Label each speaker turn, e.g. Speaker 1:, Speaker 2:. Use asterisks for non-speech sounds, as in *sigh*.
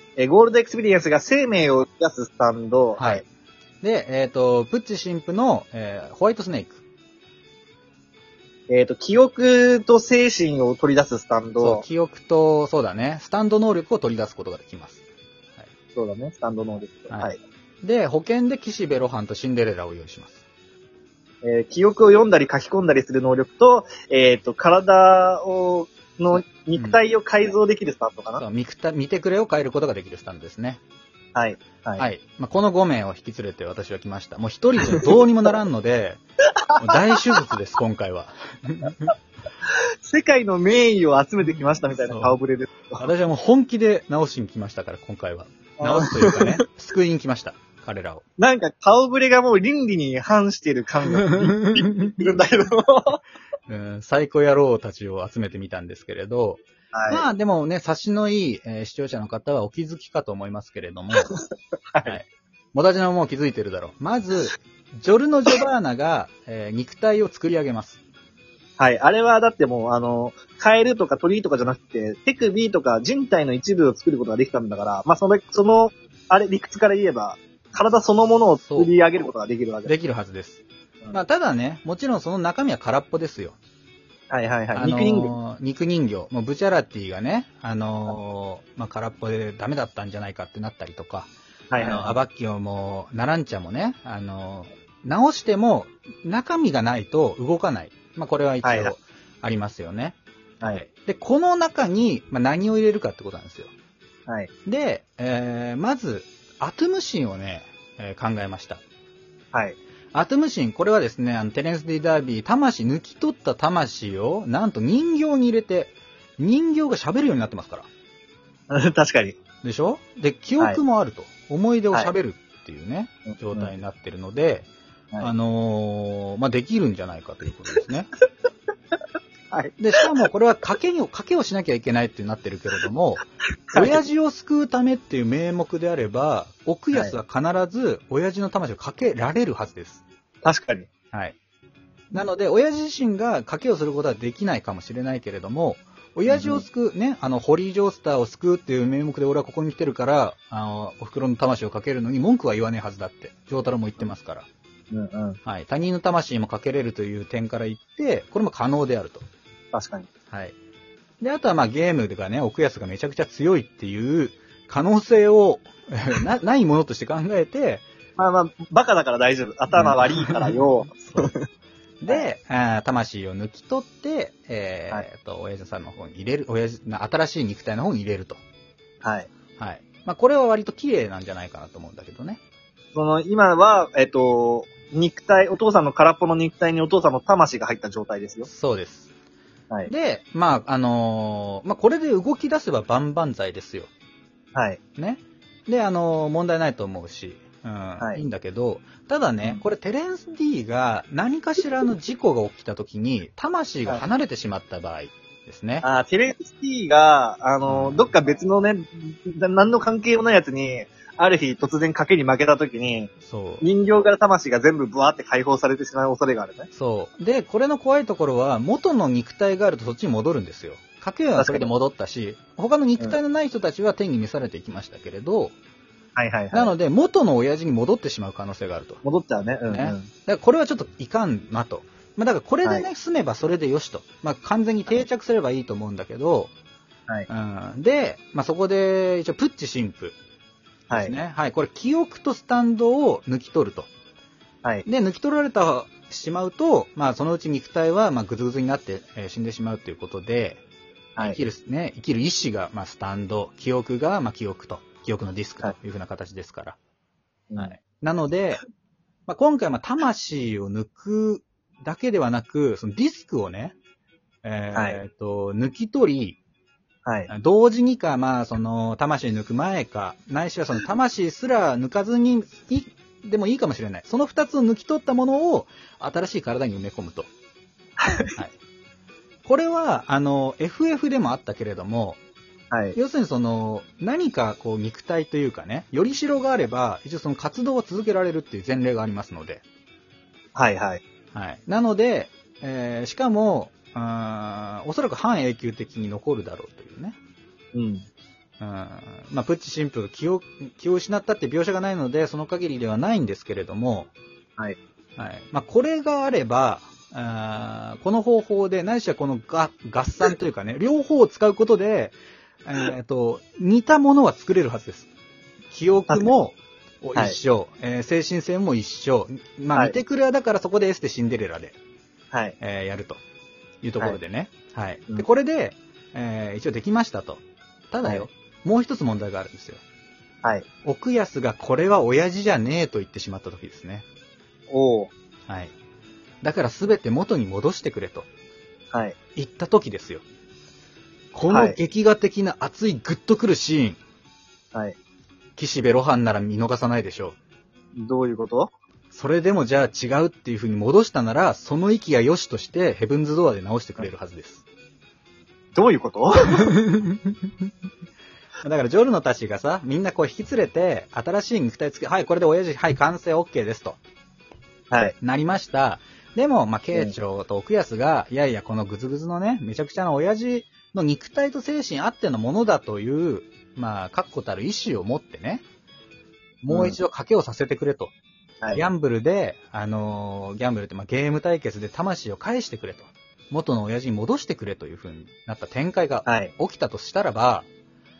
Speaker 1: えーゴールドエクスペリエンスが生命を生み出すスタンド、
Speaker 2: はい。。で、えっ、と、プッチ神父の、えーホワイトスネーク。
Speaker 1: えっと、記憶と精神を取り出すスタン
Speaker 2: そう
Speaker 1: ド、
Speaker 2: 記憶と、そうだね、スタンド能力を取り出すことができます。
Speaker 1: そうだね、スタンド能力。
Speaker 2: はい
Speaker 1: はい。
Speaker 2: で、保険で岸辺露伴とシンデレラを用意します。
Speaker 1: えー記憶を読んだり書き込んだりする能力と、えっと、体を、の肉体を改造できるスタンドかな
Speaker 2: そう見くた見てくれを変えることができるスタンドですね。
Speaker 1: はい。は。
Speaker 2: はいい。まあ、この5名を引き連れて私は来ました。もう一人じゃどうにもならんの *laughs* で、もう大手術です、今回は。
Speaker 1: 世界の名医を集めてきましたみたいな顔ぶれです。
Speaker 2: 私はもう本気で直しに来ましたから、今回は。
Speaker 1: あ
Speaker 2: 直すというかね、救いに来ました。彼 *laughs* らを。
Speaker 1: なんか顔ぶれがもう倫理に反してる感
Speaker 2: *laughs*
Speaker 1: がするんだけど。は
Speaker 2: うん、サイコ野郎たちを集めてみたんですけれど、ま
Speaker 1: い。
Speaker 2: あでもね、察しのいい、えー視聴者の方はお気づきかと思いますけれ
Speaker 1: *laughs*
Speaker 2: ども、はい。もたちのもう気づいてるだろう。まず、ジョルノ・ジョバーナが、えー肉体を作り上げます。
Speaker 1: はい。あれはだってもう、あの、カエルとか鳥とかじゃなくて、手首とか人体の一部を作ることができたんだから、まあその、その、あれ、理屈から言えば、体そのものを作り上げることができるわけで
Speaker 2: できるはずです
Speaker 1: う。ん
Speaker 2: まあ、ただね、もちろんその中身は空っぽですよ。
Speaker 1: す。はいはいはい。
Speaker 2: あのー
Speaker 1: 肉人間。
Speaker 2: 肉人形。もうブチャラティがね、あのーまあ、空っぽでダメだったんじゃないかってなったりとか、
Speaker 1: はいはい
Speaker 2: あの、ア
Speaker 1: は
Speaker 2: バッキオも、ナランチャもね、あの、直しても、中身がないと動かない。まあ、これは一
Speaker 1: はいはい
Speaker 2: 応、ありますよね。
Speaker 1: い。はい。
Speaker 2: で、この中に、まあ、何を入れるかってことなんですよ。
Speaker 1: はい。
Speaker 2: で、えー、まず、アトムシンをね、えー考えました。
Speaker 1: はい。
Speaker 2: アトムシン、これはですね、あの、テレンス・ディ・ダービー、魂、抜き取った魂を、なんと人形に入れて、人形が喋るようになってますから。
Speaker 1: *laughs* 確かに。
Speaker 2: でしょで、記憶もあると。思い出を喋る。っていうね、
Speaker 1: うん
Speaker 2: 状態になってるので、
Speaker 1: はい
Speaker 2: あのーまあ、できるんじゃないかということですね。
Speaker 1: *laughs* はい。
Speaker 2: で、しかもこれは賭けに、賭けをしなきゃいけないってなってるけれども、
Speaker 1: はい
Speaker 2: 親父を救うためっていう名目であれば、奥安は必ず親父の魂をかけられるはずです。
Speaker 1: 確かに。
Speaker 2: はい。なので、親父自身が賭けをすることはできないかもしれないけれども、親父を救う、ね、あの、ホリー・ジョースターを救うっていう名目で俺はここに来てるから、あの、お袋の魂をかけるのに文句は言わねえはずだって、丈太郎も言ってますから。
Speaker 1: うんうん。
Speaker 2: はい。他人の魂もかけれるという点から言って、これも可能であると。
Speaker 1: 確かに。
Speaker 2: はい。で、あとはまあゲームがね、奥安がめちゃくちゃ強いっていう可能性を *laughs* な、ないものとして考えて、
Speaker 1: まあまあ、バカだから大丈夫。頭悪いから
Speaker 2: *laughs*
Speaker 1: よ。
Speaker 2: で、あー魂を抜き取って、えー
Speaker 1: はい
Speaker 2: えっと、親父さんの方に入れる、親父の新しい肉体の方に入れると。
Speaker 1: はい。
Speaker 2: はい。まあこれは割と綺麗なんじゃないかなと思うんだけどね。
Speaker 1: その、今は、えっと、肉体、お父さんの空っぽの肉体にお父さんの魂が入った状態ですよ。
Speaker 2: そうです。
Speaker 1: はい。
Speaker 2: で、まああのーまあこれで動き出せば万々歳ですよ。
Speaker 1: はい。
Speaker 2: ね。で、あの、問題ないと思うし、うん、
Speaker 1: はい
Speaker 2: い、いんだけど、ただね
Speaker 1: うん、
Speaker 2: これテレンス D が何かしらの事故が起きた時に、魂が離れてしまった場合ですね。
Speaker 1: あーテレスティが、あのー、どっか別のね、な何の関係もないやつに、ある日突然賭けに負けた時に、
Speaker 2: そう。
Speaker 1: 人形から魂が全部ブワーって解放されてしまう恐れがあるね。
Speaker 2: そう。で、これの怖いところは、元の肉体があるとそっちに戻るんですよ。かけはそれで戻ったし、他の肉体のない人たちは天に召されていきましたけれど、
Speaker 1: はいはいはい。
Speaker 2: なので、元の親父に戻ってしまう可能性があると。だか
Speaker 1: 戻っちゃうね。うん、うん。
Speaker 2: ねらこれはちょっといかんなと。まあ、だからこれでね、
Speaker 1: は
Speaker 2: 済めばそれでよしと。まあ、完全に定着すればいいと思うんだけど、
Speaker 1: はい。
Speaker 2: うん、で、まあ、そこで、一応、プッチ神父
Speaker 1: は
Speaker 2: です
Speaker 1: い。
Speaker 2: ね。はい、これ、記憶とスタンドを抜き取ると。
Speaker 1: はい。
Speaker 2: で、抜き取られたしまうと、まあ、そのうち肉体は、まあ、ぐずぐずになって、えー死んでしまうということで、
Speaker 1: は
Speaker 2: 生き
Speaker 1: い。
Speaker 2: る、ね、生きる意志が、まあ、スタンド、記憶が、まあ、記憶と、記憶のディスクというふうな形ですから。
Speaker 1: は
Speaker 2: はい。なので、まあ、今回、まあ、魂を抜くだけではなく、そのディスクをね、えー
Speaker 1: はい
Speaker 2: えーっと、抜き取り、
Speaker 1: はい。
Speaker 2: 同時にか、まあ、その、魂抜く前か、ないしはその、魂すら抜かずに、い、でもいいかもしれない。その二つを抜き取ったものを、新しい体に埋め込 *laughs* むと。はい。これは、あの、FF でもあったけれども、
Speaker 1: はい。
Speaker 2: 要するにその、何かこう、肉体というかね、よりしろがあれば、一応その活動は続けられるっていう前例がありますので。
Speaker 1: はい。はい。
Speaker 2: はい。なので、えーしかも、うーんおそらく半永久的に残るだろうというね。
Speaker 1: うん。
Speaker 2: うんまあ、プッチ神父が気を、気を失ったって描写がないので、その限りではないんですけれども、
Speaker 1: はい。
Speaker 2: はい。まあ、これがあれば、あーこの方法で、ないしはこのが合算というかね、両方を使うことで、えーと、似たものは作れるはずです。記憶も
Speaker 1: はい
Speaker 2: 一緒、えー精神性も一緒。ま
Speaker 1: は
Speaker 2: あ、
Speaker 1: い
Speaker 2: 見てくれはだからそこでエステシンデレラで、
Speaker 1: はい。
Speaker 2: えーやるというところでね。はい。
Speaker 1: うん
Speaker 2: で、これで、えー一応できましたと。ただよ、
Speaker 1: は
Speaker 2: もう一つ問題があるんですよ。
Speaker 1: はい。
Speaker 2: 奥安がこれは親父じゃねえと言ってしまった時ですね。
Speaker 1: おー。
Speaker 2: はい。だからすべて元に戻してくれと
Speaker 1: はい。
Speaker 2: 言った時ですよ。こ
Speaker 1: は
Speaker 2: の
Speaker 1: い
Speaker 2: 劇画的な熱いグッとくるシーン、
Speaker 1: はい。
Speaker 2: 岸辺露伴なら見逃さないでしょう。
Speaker 1: どういうこと
Speaker 2: それでもじゃあ違うっていう風に戻したなら、その息が良しとしてヘブンズドアで直してくれるはずです。
Speaker 1: どういうこと
Speaker 2: だから、ジョルノたちがさ、みんなこう引き連れて、新しい肉体つけ、はい、これで親父、はい、完成 OK ですと、
Speaker 1: はい。
Speaker 2: なりました。でも、まあ、慶長と奥安が、いやいや、このグズグズのね、めちゃくちゃな親父の肉体と精神あってのものだという、まあ、確固たる意志を持ってね、もう一度賭けをさせてくれと。
Speaker 1: はい
Speaker 2: ギ。ャンブルで、あのーギャンブルって、まあ、ゲーム対決で魂を返してくれと。元の親父に戻してくれという風になった展開が
Speaker 1: はい。
Speaker 2: 起きたとしたらば、